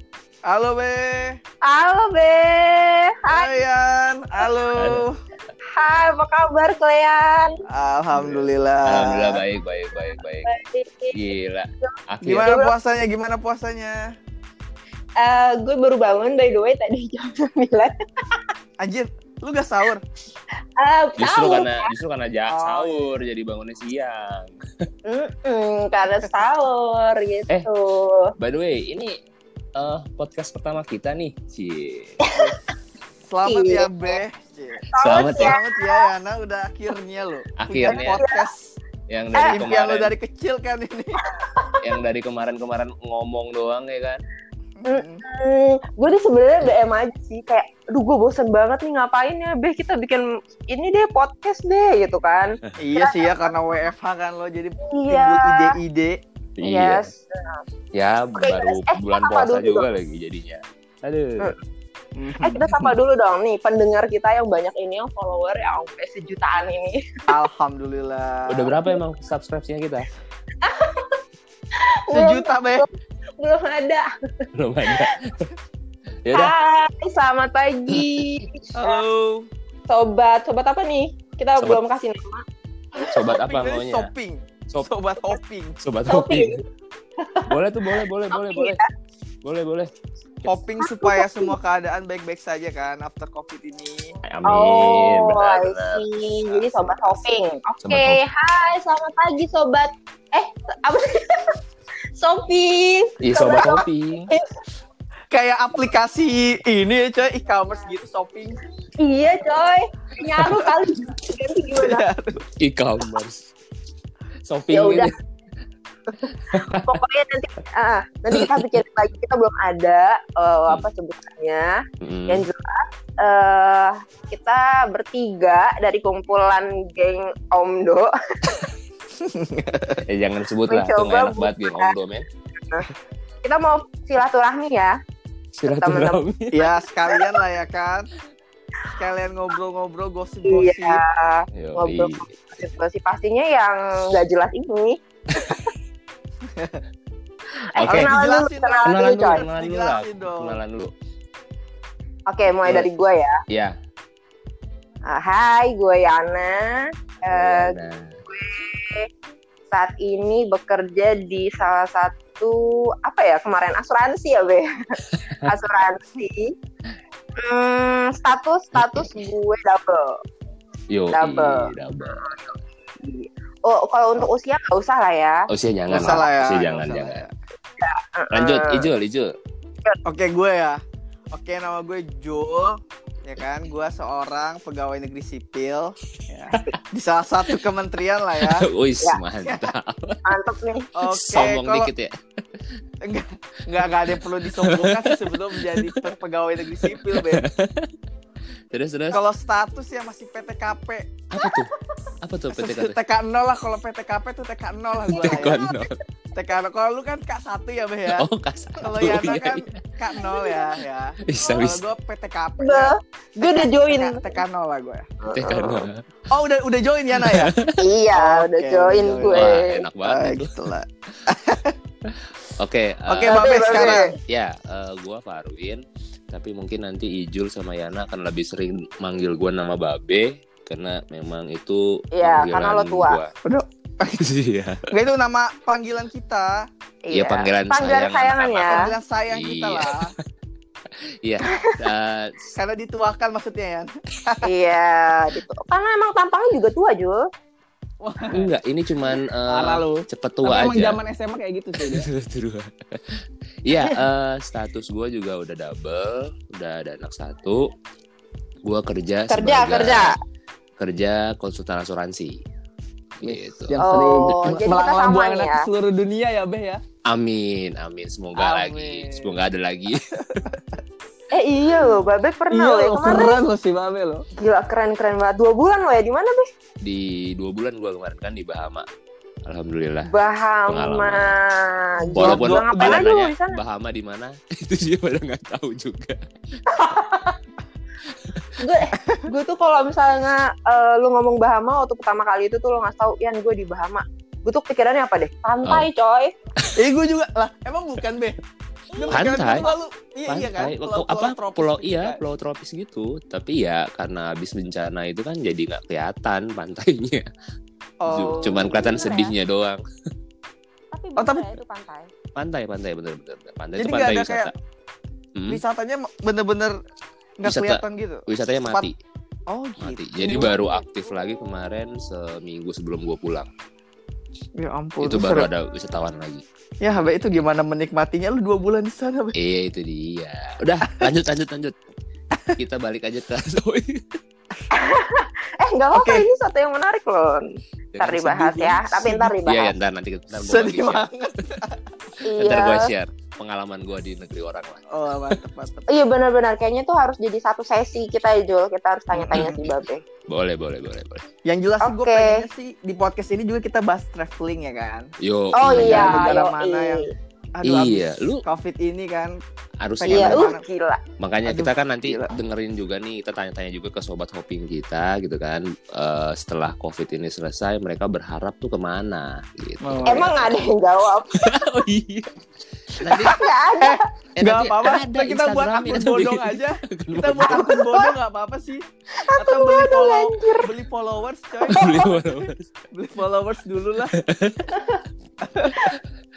Halo Be, Halo Be, hai, Hai Yan, halo. hai, apa kabar kalian? Alhamdulillah. Ah. Alhamdulillah baik, baik, baik, baik. Baik. Gila. Akhirnya Iya. Gimana puasanya? Gimana puasanya? Eh, gue baru bangun by the way tadi jam 9 Anjir, lu gak sahur? Eh, justru sahur. karena justru karena ja- Oh. sahur jadi bangunnya siang. Mm-mm, karena sahur Eh, gitu. By the way, ini eh, podcast pertama kita nih, Ci. Selamat ya Iya. Be. Selamat ya. Selamat ya Yana, udah akhirnya lu. Akhirnya. Punya podcast. Yang Eh. dari Impian lu kemarin, dari kecil kan ini. yang dari kemarin-kemarin ngomong doang ya kan. Mm. Hmm, gue tuh sebenarnya DM aja sih kayak, aduh gue bosen banget nih ngapain ya Be kita bikin ini deh podcast deh gitu kan. iya sih ya karena WFH kan lo jadi timbul Iya. ide-ide. Iya. Yes. Ya, Oke, baru guys. Eh, bulan apa puasa dulu juga lagi jadinya. Aduh. Hmm. Eh kita sapa dulu dong nih pendengar kita yang banyak ini yang follower yang sampai sejutaan ini. Alhamdulillah. Udah berapa emang subscribe-nya kita? Sejuta Be. Belum ada. Belum ada. ya Ah. udah, Hai, selamat pagi. Halo. Sobat, sobat apa nih? Kita Sobat- belum kasih nama. sobat apa Jadi maunya? Shopping. Sop- Sobat hopping. sobat Shopping. hopping. boleh tuh, boleh, boleh, boleh, boleh. Shopping, Boleh, boleh. Hopping supaya semua keadaan baik-baik saja kan after covid ini. Amin. Oh, benar, I benar. see. Jadi sobat hopping. Oke, Sobat hopping. hai, selamat pagi sobat. Eh, apa sih? Shopping. Iya, sobat hopping. kayak aplikasi ini ya coy e-commerce gitu shopping Iya, coy. Nyaru kali. Ganti gimana? E-commerce. Shopping Ya gitu. udah. Pokoknya nanti ah, nanti kita pikirin lagi. Kita belum ada eh, apa Hmm. sebutannya. Mm. Yang jelas eh kita bertiga dari kumpulan geng Omdo. Eh, jangan sebut lah, tuh Mencoba nggak enak banget geng buka. Omdo, men. Kita mau silaturahmi ya. Silaturahmi. ya sekalian lah ya kan sekalian ngobrol-ngobrol gosip-gosip Iya. Yoi. Ngobrol Gosip pastinya yang nggak jelas ini. eh, Oke. kenalan dulu, Dijelasin kenalan dulu, Kenalan dulu, coy. kenalan dulu lah. Jelasin dong. Kenalan dulu. Oke, mulai Boleh. dari gue ya. Iya. Ah, hai, gue Yana. Eh, Nah, saat ini bekerja di salah satu apa ya kemarin asuransi ya be asuransi Hmm, status status gue double Yoi, double. double. oh kalau untuk usia nggak usah lah ya Usia Oh, jangan Nggak salah ya Usia nggak jangan, salah jangan. ya. Lanjut, Eh, Ijul, Ijul. oke gue ya oke nama gue Joel ya kan gue seorang pegawai negeri sipil ya. di salah satu kementerian lah ya Wis, Ya. mantap. mantep nih oke Sombong kalau dikit ya. enggak enggak enggak ada yang perlu disombongkan sih sebelum menjadi pe- pegawai negeri sipil Ben. Terus, terus. kalau status ya masih PTKP Apa tuh? Apa tuh PTKT? TK 0 lah kalau PTKP tuh TK 0 lah gue lah ya. Taekwondo. TK 0 kalau lu kan K1 ya Beh ya Oh, kas. kalau iya, Yana kan iya. K0 ya ya Bisa, kalau bisa. gue PTKP gue gue udah join TK 0 lah gue Taekwondo. oh udah udah join Yana ya iya udah Oke, join udah join. gue Wah, enak banget. Ah, itu. gitu lah Oke, eh, oke Babe Babe. sekarang ya, eh, gua Farwin, tapi mungkin nanti Ijul sama Yana akan lebih sering manggil gua nama Babe karena memang itu Iya, panggilan karena lo tua. gua. Aduh. Iya. Gak itu nama panggilan kita Iya, panggilan sayang sayangan anak-anak. ya Panggilan sayang kita Iya. lah Iya. eh, Karena dituakan maksudnya ya iya gitu karena emang tampangnya juga tua Jul enggak, ini cuman eh, Parah lu cepet Tapi tua emang aja. zaman SMA kayak gitu sih Oh, dia. Dua. Iya, eh, status gue juga udah double, udah ada anak satu. Gue kerja Kerja, sebagai- kerja. kerja konsultan asuransi. Gitu. Yang Oh, sering jadi kita melanglang sama buana nih ke ya. seluruh dunia ya Beh ya Amin, amin. Semoga Amin. lagi, semoga ada lagi. eh iya loh Babe pernah loh ya Iya lo kemarin keren lo si Babe lo gila keren keren banget dua bulan loh ya di mana Be? Di dua bulan gue kemarin kan di Bahama. Alhamdulillah. Bahama Gua- Walaupun gua- gua ngapain pada aja lu nanya di sana Bahama di mana, itu dia pada nggak tahu juga. gue gue tuh kalau misalnya eh, lu ngomong Bahama waktu pertama kali itu tuh lu nggak tahu Yan gue di Bahama gue tuh pikirannya apa deh Oh. santai coy Eh gue juga lah, emang bukan be. Lu pikiran Pantai. gua lalu- iya, iya kan. pantai Pulau- apa tropis pulau gitu iya kan. pulau tropis gitu tapi ya karena habis bencana itu kan jadi nggak kelihatan pantainya Oh. cuman kelihatan bener ya. sedihnya doang tapi Oh, oh, tapi- itu pantai pantai pantai bener bener bener. pantai Jadi itu nggak pantai ada wisata Hmm, wisatanya bener-bener nggak Wisata- kelihatan gitu. wisatanya tempat- mati Oh mati gitu. jadi baru aktif lagi kemarin seminggu sebelum gue pulang Ya ampun. itu lu baru seru. ada wisatawan lagi Ya be itu gimana menikmatinya lu dua bulan di sana be. iya itu dia udah lanjut lanjut lanjut kita balik aja ke Zoe. eh nggak apa-apa Oke. ini satu yang menarik loh ntar Jangan dibahas sedih, ya Bun. tapi ntar Iya, ya, dibahas ntar nanti ntar gue bagi Sedih share. banget. Ntar iya gue share pengalaman gue di negeri orang lain. Oh mantep mantep. Iya benar-benar kayaknya tuh harus jadi satu sesi kita ya Jul. Kita harus tanya-tanya si Babe. Boleh, boleh, boleh, boleh. Yang jelas sih gue Oke. pengennya sih di podcast ini juga kita bahas traveling ya kan. Yo. Oh iya, negara yo, mana iya. yang- Aduw, Iya, abis lu Covid ini kan. harusnya Iya, Pengen uh mana? gila. makanya Aduh, kita kan nanti gila. dengerin juga nih kita tanya-tanya juga ke sobat hopping kita gitu kan Eh, setelah covid ini selesai mereka berharap tuh kemana gitu Oh. Emang ada yang jawab? oh iya nanti Gak ada. eh, Gak nanti apa-apa. ada Kita buat Instagramnya akun tuh. bodong aja. Akun Kita buat akun bodong nggak apa-apa sih. Atau Aku beli bodoh follow- anjir. beli followers coy. bodong. Boleh, boleh, boleh. beli followers dulu lah.